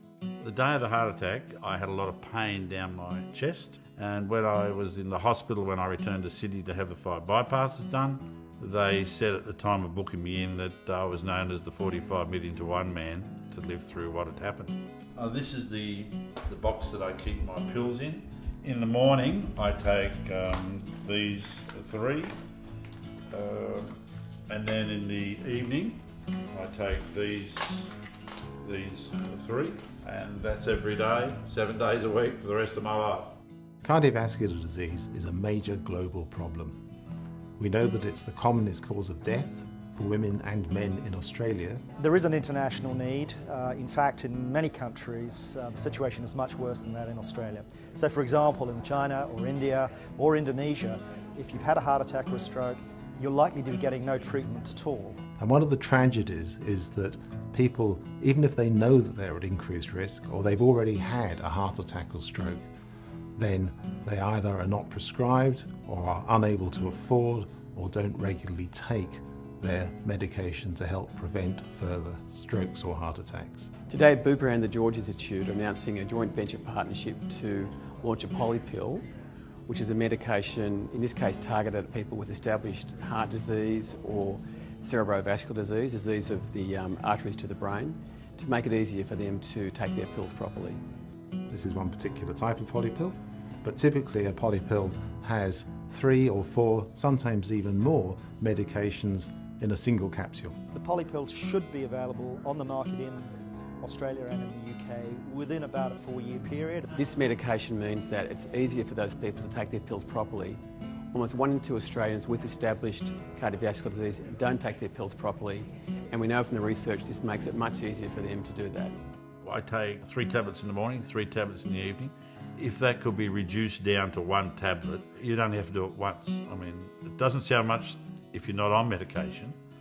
The day of the heart attack, I had a lot of pain down my chest, and when I was in the hospital when I returned to Sydney to have the five bypasses done, they said at the time of booking me in that I was known as the 45 million to one man to live through what had happened. Uh, this is the, the box that I keep my pills in. In the morning, I take um, these three, uh, and then in the evening, I take these these three, and that's every day, seven days a week for the rest of my life. Cardiovascular disease is a major global problem. We know that it's the commonest cause of death for women and men in Australia. There is an international need. Uh, in fact, in many countries, uh, the situation is much worse than that in Australia. So, for example, in China or India or Indonesia, if you've had a heart attack or a stroke, you're likely to be getting no treatment at all. And one of the tragedies is that people, even if they know that they're at increased risk or they've already had a heart attack or stroke, then they either are not prescribed or are unable to afford or don't regularly take their medication to help prevent further strokes or heart attacks. Today, Bupa and the George Institute are announcing a joint venture partnership to launch a polypill, which is a medication, in this case targeted at people with established heart disease or cerebrovascular disease, disease of the um, arteries to the brain, to make it easier for them to take their pills properly. This is one particular type of polypill, but typically a polypill has three or four, sometimes even more, medications in a single capsule. The polypill should be available on the market in Australia and in the UK within about a four year period. This medication means that it's easier for those people to take their pills properly. Almost one in two Australians with established cardiovascular disease don't take their pills properly, and we know from the research this makes it much easier for them to do that. I take three tablets in the morning, three tablets in the evening. If that could be reduced down to one tablet, you'd only have to do it once. I mean, it doesn't sound much if you're not on medication,